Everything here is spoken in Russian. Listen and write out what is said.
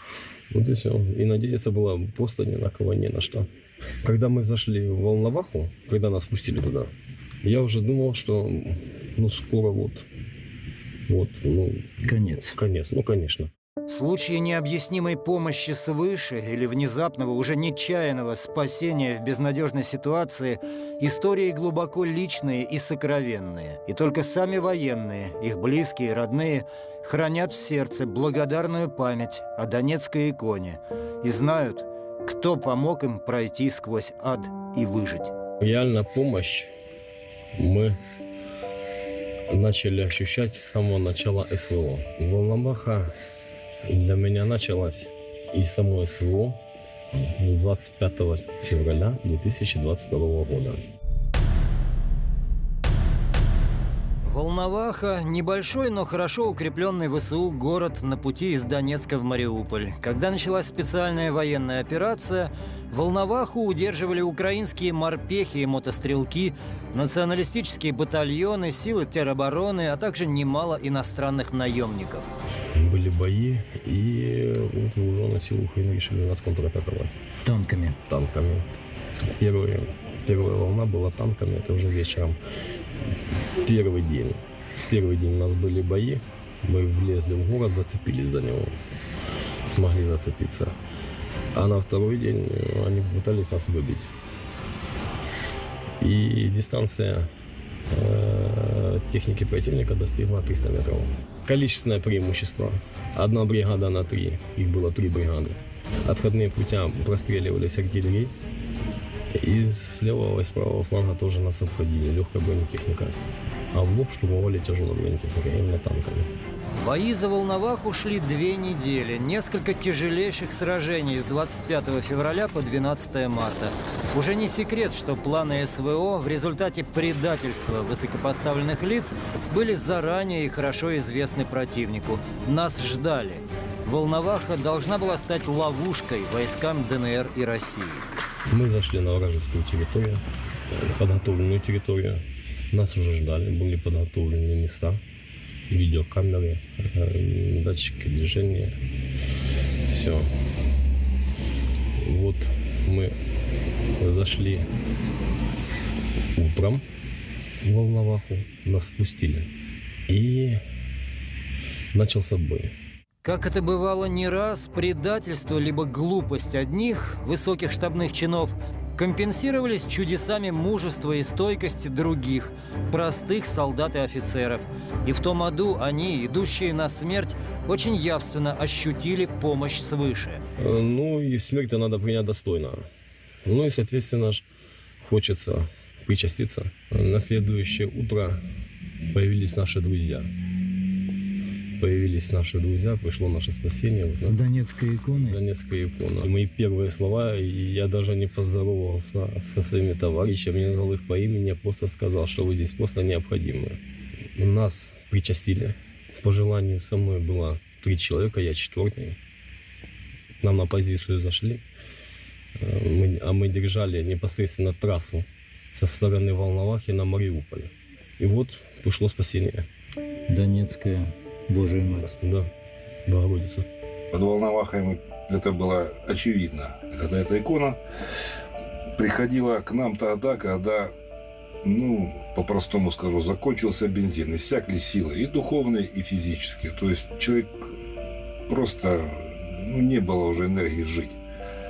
Вот и все. И надеяться было просто ни на кого, ни на что. Когда мы зашли в Волноваху, когда нас пустили туда, я уже думал, что ну скоро вот, вот, ну... Конец. Конец, ну конечно. Случаи необъяснимой помощи свыше или внезапного, уже нечаянного спасения в безнадежной ситуации – истории глубоко личные и сокровенные. И только сами военные, их близкие, родные, хранят в сердце благодарную память о Донецкой иконе и знают, кто помог им пройти сквозь ад и выжить. Реально помощь мы начали ощущать с самого начала СВО. Для меня началась из самой СВО с 25 февраля 2022 года. Волноваха – небольшой, но хорошо укрепленный ВСУ город на пути из Донецка в Мариуполь. Когда началась специальная военная операция, Волноваху удерживали украинские морпехи и мотострелки, националистические батальоны, силы теробороны, а также немало иностранных наемников. Были бои, и вот вооруженные силы Украины решили нас контратаковать. Танками? Танками. Первые, первая волна была танками, это уже вечером. Первый день. В первый день у нас были бои. Мы влезли в город, зацепились за него. Смогли зацепиться. А на второй день они пытались нас выбить. И дистанция э, техники противника достигла 300 метров. Количественное преимущество. Одна бригада на три. Их было три бригады. Отходные путя простреливались артиллерией. И с левого и с правого фланга тоже нас обходили. Легкая бронетехника. А в лоб штурмовали тяжелая бронетехника, именно танками. Бои за Волноваху шли две недели. Несколько тяжелейших сражений с 25 февраля по 12 марта. Уже не секрет, что планы СВО в результате предательства высокопоставленных лиц были заранее и хорошо известны противнику. Нас ждали. Волноваха должна была стать ловушкой войскам ДНР и России. Мы зашли на вражескую территорию, подготовленную территорию. Нас уже ждали, были подготовлены места, видеокамеры, э, датчики движения. Все. Вот мы зашли утром в Волноваху, нас впустили. И начался бой. Как это бывало не раз, предательство либо глупость одних высоких штабных чинов компенсировались чудесами мужества и стойкости других, простых солдат и офицеров. И в том аду они, идущие на смерть, очень явственно ощутили помощь свыше. Э, Ну и смерть надо принять достойно. Ну и, соответственно, хочется причаститься. На следующее утро появились наши друзья. Появились наши друзья, пришло наше спасение. Вот, С Донецкой иконой? Донецкая икона. И мои первые слова, я даже не поздоровался со своими товарищами, не назвал их по имени, я просто сказал, что вы здесь просто необходимы. Нас причастили. По желанию со мной было три человека, я четвертый. К нам на позицию зашли, Э, мы- а мы держали непосредственно трассу со стороны Волновахи на Мариуполь. И вот пришло спасение. Донецкая Божия Мать. Да, Богородица. Под Волновахой это было очевидно. Когда эта икона приходила к нам тогда, когда, ну, по-простому скажу, закончился бензин, иссякли силы и духовные, и физические. То есть человек просто, ну, не было уже энергии жить.